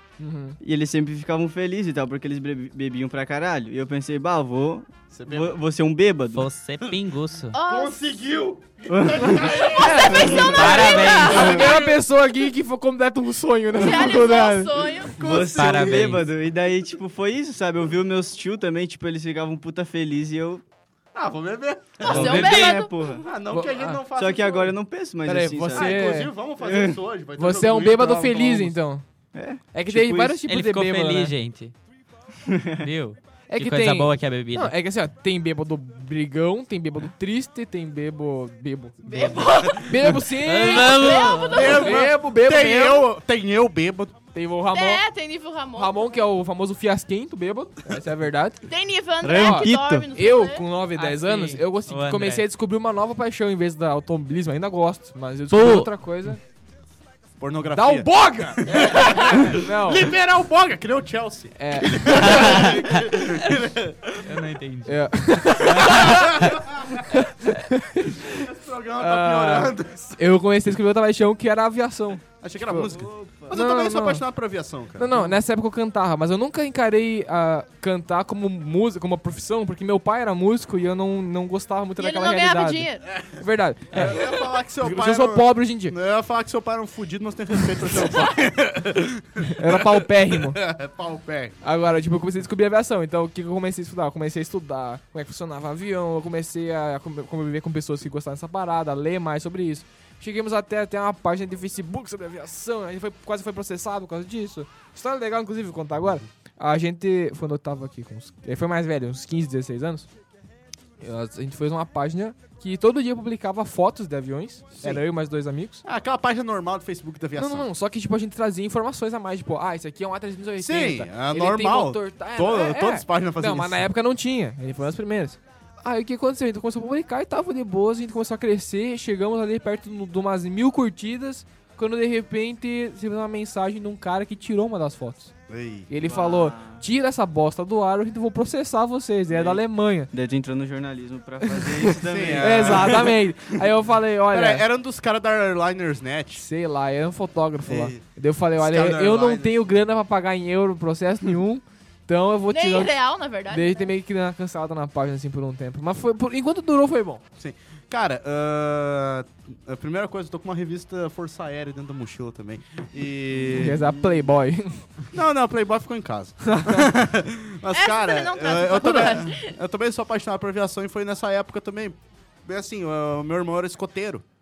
E eles sempre ficavam felizes e tal, porque eles be- bebiam pra caralho. E eu pensei, bah, eu vou, vou, vou ser um bêbado. Você é pinguço. Ó, Conseguiu! Parabéns. A primeira pessoa aqui que foi completa um sonho nessa realizou o faculdade. sonho. Vou ser um Parabéns. bêbado. E daí, tipo, foi isso, sabe? Eu vi os meus tio também, tipo, eles ficavam puta felizes e eu Ah, vou beber. Nossa, eu bebê, né? É, um bêbado. porra. Ah, não Vou- que a gente ah. não faça Só que isso agora eu hoje. não penso mais Peraí, assim, Ah, você- sabe? inclusive, vamos fazer isso hoje. vai ter Você é um jogo livre, bêbado tá? feliz, Vamos. então. É. É que Tipo tem vários isso. tipos Ele de ficou bêbado, feliz, né? gente. Viu? É que que coisa tem... boa que é a bebida. Não, é que assim, ó, tem bêbado brigão, tem bêbado triste, tem bêbado... Bebo. Bebo. Bebo, sim! Vamos! Bebo. Bebo, bebo, Tem bebo. eu, tem eu bêbado. Tem o Ramon. É, tem nível Ramon. O Ramon, que é o famoso fiasquento bêbado. Essa é a verdade. Tem nível André, que Rampito. dorme no Eu, sofá. com 9, 10 Ah, sim. anos, eu consegui- O André. comecei a descobrir uma nova paixão em vez da automobilismo. Ainda gosto, mas eu descobri Pô. outra coisa. Pornografia. Dá um boga! Não, Liberar o Boga, que nem o Chelsea. é... Eu não entendi. é Esse programa Ah. tá piorando. eu comecei a descobrir outra paixão, que era a aviação. Achei que era música. Mas Não, eu também sou não. apaixonado por aviação, cara. Não, não, nessa época eu cantava, mas eu nunca encarei a cantar como música, como uma profissão, porque meu pai era músico e eu não, não gostava muito E ele daquela não ganhava realidade. dinheiro. Verdade. É, Eu ia falar que seu Inclusive, pai. um- eu sou não- pobre hoje em dia. Eu ia falar que seu pai era um fudido, mas tem respeito pro seu pai. Eu era paupérrimo. É pau pé. Agora, tipo, eu comecei a descobrir aviação. Então, o que que eu comecei a estudar? Eu comecei a estudar como é que funcionava avião, eu comecei a com- conviver com pessoas que gostavam dessa parada, a ler mais sobre isso. Chegamos até, até uma página de Facebook sobre aviação, a gente foi, quase foi processado por causa disso. História legal, inclusive, vou contar agora. A gente, quando eu tava aqui, com uns, eh, foi mais velho, uns 15, 16 anos, eu- a gente fez uma página que todo dia publicava fotos de aviões. Era eu e mais dois amigos. Ah, aquela página normal do Facebook da Não, aviação. não, não. Só que, tipo, a gente trazia informações a mais. Tipo, ah, esse aqui é um A380. Sim, é ele tem normal. motor, tá? É, Toda- é, é. Todas as páginas faziam Não, mas isso. na época não tinha. Ele foi uma das primeiras. Aí o que aconteceu? A gente começou a publicar e tava de boas, a gente começou a crescer, chegamos ali perto no- de umas mil curtidas, quando de repente recebemos uma mensagem de um cara que tirou uma das fotos. Ei. Ele falou, tira essa bosta do ar, ou eu vou processar vocês, e é da Alemanha. Daí tu entrou no jornalismo pra fazer isso também. Sim, é. Exatamente. Aí eu falei, olha... Pera, era um dos caras da Airliners Net. Sei lá, era um fotógrafo lá. Ei. Daí eu falei, Esse olha, cara eu, da eu não Airlines. tenho grana pra pagar em euro processo nenhum, então eu vou Nem tirar... real, na verdade. né? Daí tem meio que deu uma cancelada na página, assim, por um tempo. Mas foi, por- enquanto durou, foi bom. Cara, ah, a primeira coisa, eu tô com uma revista Força Aérea dentro da mochila também. E. Quer dizer, Playboy. Não, não, Playboy ficou em casa. Mas, Essa cara, também não tá eu, na eu também, faculdade. eu também sou apaixonado por aviação e foi nessa época também. Bem assim, o o meu irmão era escoteiro.